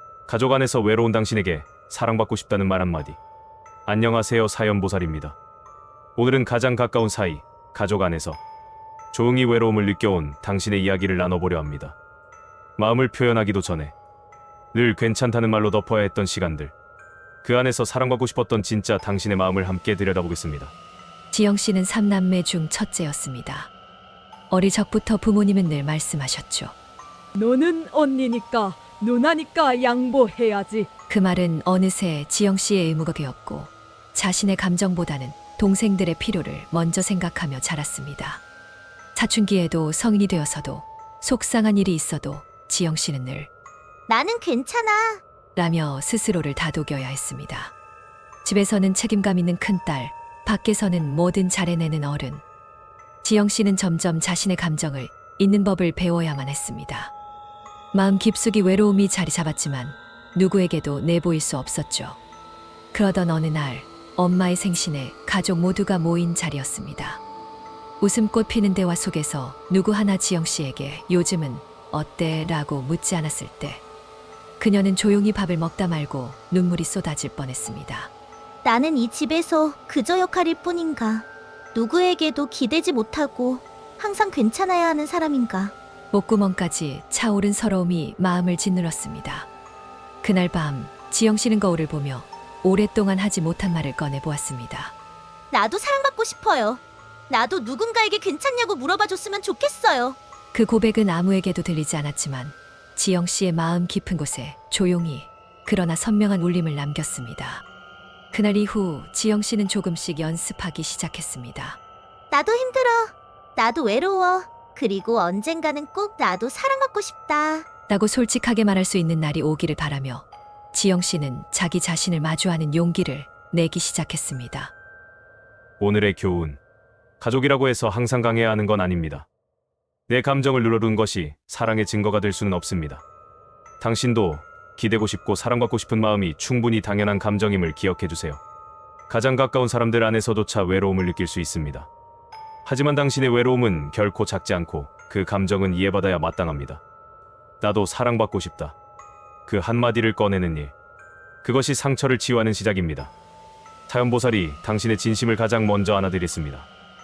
가족 안에서 외로운 당신에게 사랑받고 싶다는 말 한마디. 안녕하세요 사연보살입니다. 오늘은 가장 가까운 사이, 가족 안에서 조용히 외로움을 느껴온 당신의 이야기를 나눠보려 합니다. 마음을 표현하기도 전에 늘 괜찮다는 말로 덮어야 했던 시간들. 그 안에서 사랑받고 싶었던 진짜 당신의 마음을 함께 들여다보겠습니다. 지영 씨는 삼남매 중 첫째였습니다. 어릴 적부터 부모님은 늘 말씀하셨죠. 너는 언니니까 누나니까 양보해야지. 그 말은 어느새 지영 씨의 의무가 되었고 자신의 감정보다는 동생들의 필요를 먼저 생각하며 자랐습니다. 사춘기에도 성인이 되어서도 속상한 일이 있어도 지영 씨는 늘 나는 괜찮아. 라며 스스로를 다독여야 했습니다. 집에서는 책임감 있는 큰딸, 밖에서는 뭐든 잘해내는 어른. 지영 씨는 점점 자신의 감정을 있는 법을 배워야만 했습니다. 마음 깊숙이 외로움이 자리 잡았지만 누구에게도 내보일 수 없었죠. 그러던 어느 날 엄마의 생신에 가족 모두가 모인 자리였습니다. 웃음꽃 피는 대화 속에서 누구 하나 지영 씨에게 요즘은 어때? 라고 묻지 않았을 때 그녀는 조용히 밥을 먹다 말고 눈물이 쏟아질 뻔했습니다. 나는 이 집에서 그저 역할일 뿐인가. 누구에게도 기대지 못하고 항상 괜찮아야 하는 사람인가. 목구멍까지 차오른 서러움이 마음을 짓눌렀습니다. 그날 밤 지영 씨는 거울을 보며 오랫동안 하지 못한 말을 꺼내 보았습니다. 나도 사랑받고 싶어요. 나도 누군가에게 괜찮냐고 물어봐 줬으면 좋겠어요. 그 고백은 아무에게도 들리지 않았지만 지영 씨의 마음 깊은 곳에 조용히 그러나 선명한 울림을 남겼습니다. 그날 이후 지영 씨는 조금씩 연습하기 시작했습니다. 나도 힘들어. 나도 외로워. 그리고 언젠가는 꼭 나도 사랑받고 싶다. 라고 솔직하게 말할 수 있는 날이 오기를 바라며 지영 씨는 자기 자신을 마주하는 용기를 내기 시작했습니다. 오늘의 교훈. 가족이라고 해서 항상 강해야 하는 건 아닙니다. 내 감정을 눌러둔 것이 사랑의 증거가 될 수는 없습니다. 당신도 기대고 싶고 사랑받고 싶은 마음이 충분히 당연한 감정임을 기억해 주세요. 가장 가까운 사람들 안에서조차 외로움을 느낄 수 있습니다. 하지만 당신의 외로움은 결코 작지 않고 그 감정은 이해받아야 마땅합니다. 나도 사랑받고 싶다. 그 한마디를 꺼내는 일. 그것이 상처를 치유하는 시작입니다. 타연보살이 당신의 진심을 가장 먼저 안아드렸습니다.